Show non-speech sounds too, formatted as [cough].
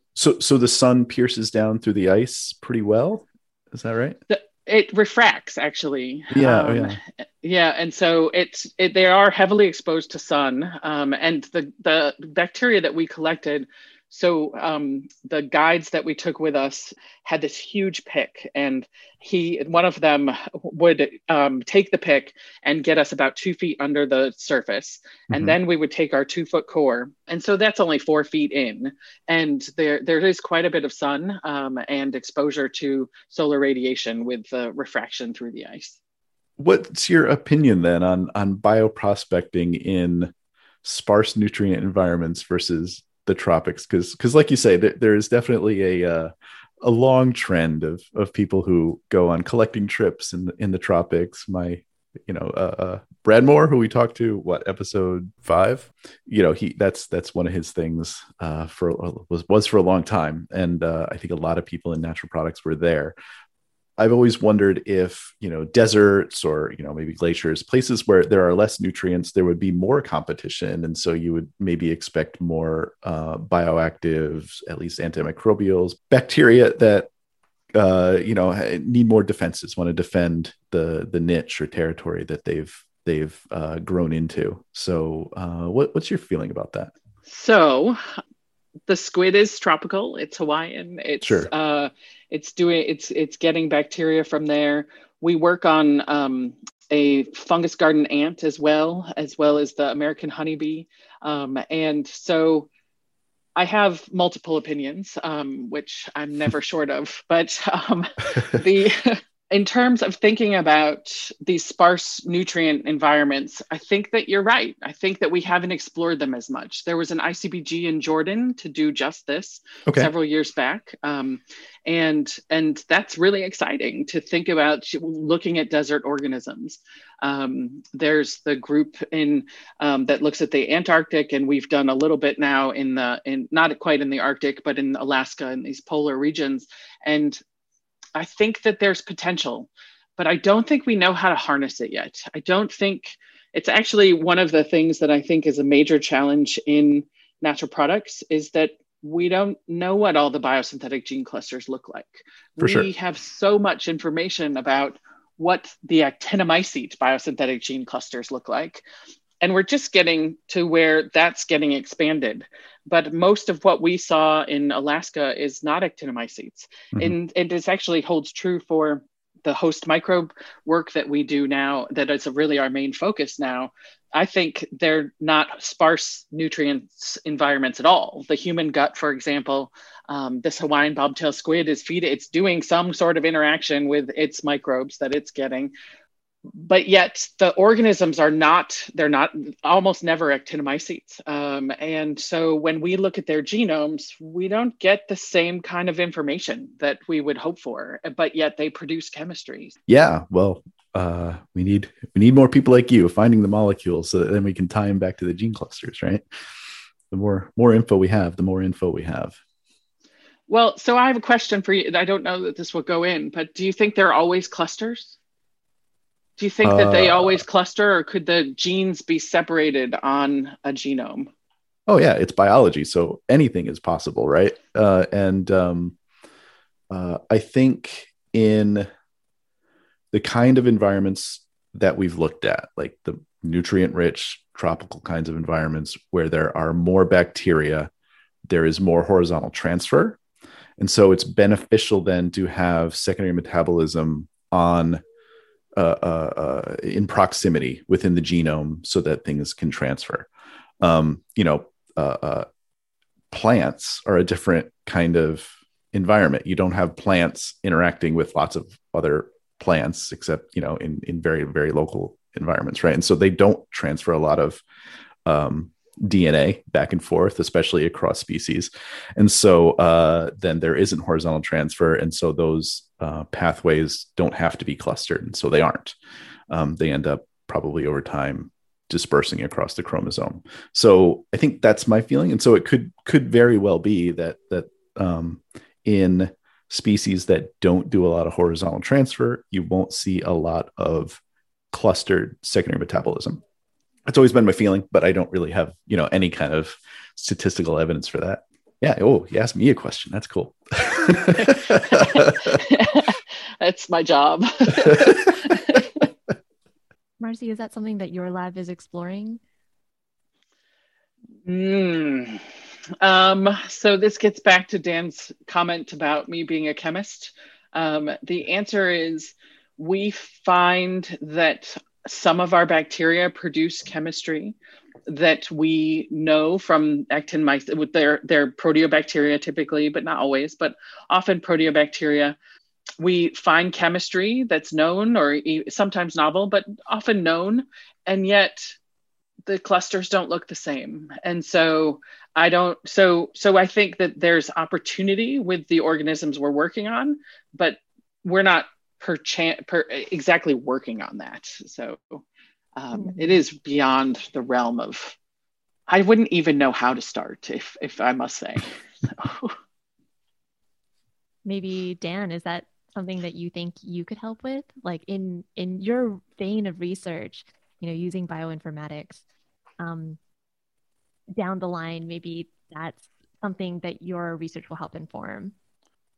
So, so the sun pierces down through the ice pretty well. Is that right? The, it refracts actually. Yeah oh, um, yeah. yeah and so it's it, they are heavily exposed to sun um, and the the bacteria that we collected So um, the guides that we took with us had this huge pick, and he one of them would um, take the pick and get us about two feet under the surface, mm-hmm. and then we would take our two foot core, and so that's only four feet in, and there there is quite a bit of sun um, and exposure to solar radiation with the refraction through the ice. What's your opinion then on on bioprospecting in sparse nutrient environments versus the tropics because because like you say there, there is definitely a uh, a long trend of of people who go on collecting trips in the, in the tropics. My you know uh, uh, Brad Moore who we talked to what episode 5 you know he that's that's one of his things uh for was was for a long time. And uh, I think a lot of people in natural products were there I've always wondered if, you know, deserts or, you know, maybe glaciers, places where there are less nutrients, there would be more competition. And so you would maybe expect more uh, bioactives, at least antimicrobials, bacteria that, uh, you know, need more defenses, want to defend the the niche or territory that they've they've uh, grown into. So, uh, what, what's your feeling about that? So, the squid is tropical. It's Hawaiian. It's sure. It's doing it's it's getting bacteria from there. We work on um, a fungus garden ant as well, as well as the American honeybee, um, and so I have multiple opinions, um, which I'm never short of. But um, [laughs] the in terms of thinking about these sparse nutrient environments, I think that you're right. I think that we haven't explored them as much. There was an ICBG in Jordan to do just this okay. several years back, um, and and that's really exciting to think about looking at desert organisms. Um, there's the group in um, that looks at the Antarctic, and we've done a little bit now in the in not quite in the Arctic, but in Alaska in these polar regions, and I think that there's potential, but I don't think we know how to harness it yet. I don't think it's actually one of the things that I think is a major challenge in natural products is that we don't know what all the biosynthetic gene clusters look like. For we sure. have so much information about what the actinomycete biosynthetic gene clusters look like. And we're just getting to where that's getting expanded but most of what we saw in Alaska is not actinomycetes. Mm-hmm. And, and it actually holds true for the host microbe work that we do now, that is really our main focus now. I think they're not sparse nutrients environments at all. The human gut, for example, um, this Hawaiian bobtail squid is feed it's doing some sort of interaction with its microbes that it's getting but yet the organisms are not they're not almost never actinomycetes. Um, and so when we look at their genomes we don't get the same kind of information that we would hope for but yet they produce chemistries yeah well uh, we need we need more people like you finding the molecules so that then we can tie them back to the gene clusters right? The more more info we have the more info we have. Well so i have a question for you. I don't know that this will go in but do you think there are always clusters do you think that they uh, always cluster, or could the genes be separated on a genome? Oh yeah, it's biology, so anything is possible, right? Uh, and um, uh, I think in the kind of environments that we've looked at, like the nutrient-rich tropical kinds of environments where there are more bacteria, there is more horizontal transfer, and so it's beneficial then to have secondary metabolism on uh, uh, uh, in proximity within the genome so that things can transfer. Um, you know, uh, plants are a different kind of environment. You don't have plants interacting with lots of other plants, except you know, in in very very local environments, right? And so they don't transfer a lot of um, DNA back and forth, especially across species. And so uh, then there isn't horizontal transfer. And so those uh, pathways don't have to be clustered. And so they aren't. Um, they end up probably over time dispersing across the chromosome. So I think that's my feeling. And so it could could very well be that that um, in species that don't do a lot of horizontal transfer, you won't see a lot of clustered secondary metabolism that's always been my feeling, but I don't really have, you know, any kind of statistical evidence for that. Yeah. Oh, you asked me a question. That's cool. [laughs] [laughs] That's my job. [laughs] Marcy, is that something that your lab is exploring? Mm, Um, so this gets back to Dan's comment about me being a chemist. Um, the answer is we find that some of our bacteria produce chemistry that we know from actin with their their proteobacteria typically, but not always, but often proteobacteria. We find chemistry that's known or sometimes novel, but often known, and yet the clusters don't look the same. And so I don't so so I think that there's opportunity with the organisms we're working on, but we're not per, chance per exactly working on that. So um, mm-hmm. it is beyond the realm of. I wouldn't even know how to start if if I must say. [laughs] Maybe Dan, is that something that you think you could help with, like in in your vein of research? You know, using bioinformatics. Um, down the line, maybe that's something that your research will help inform.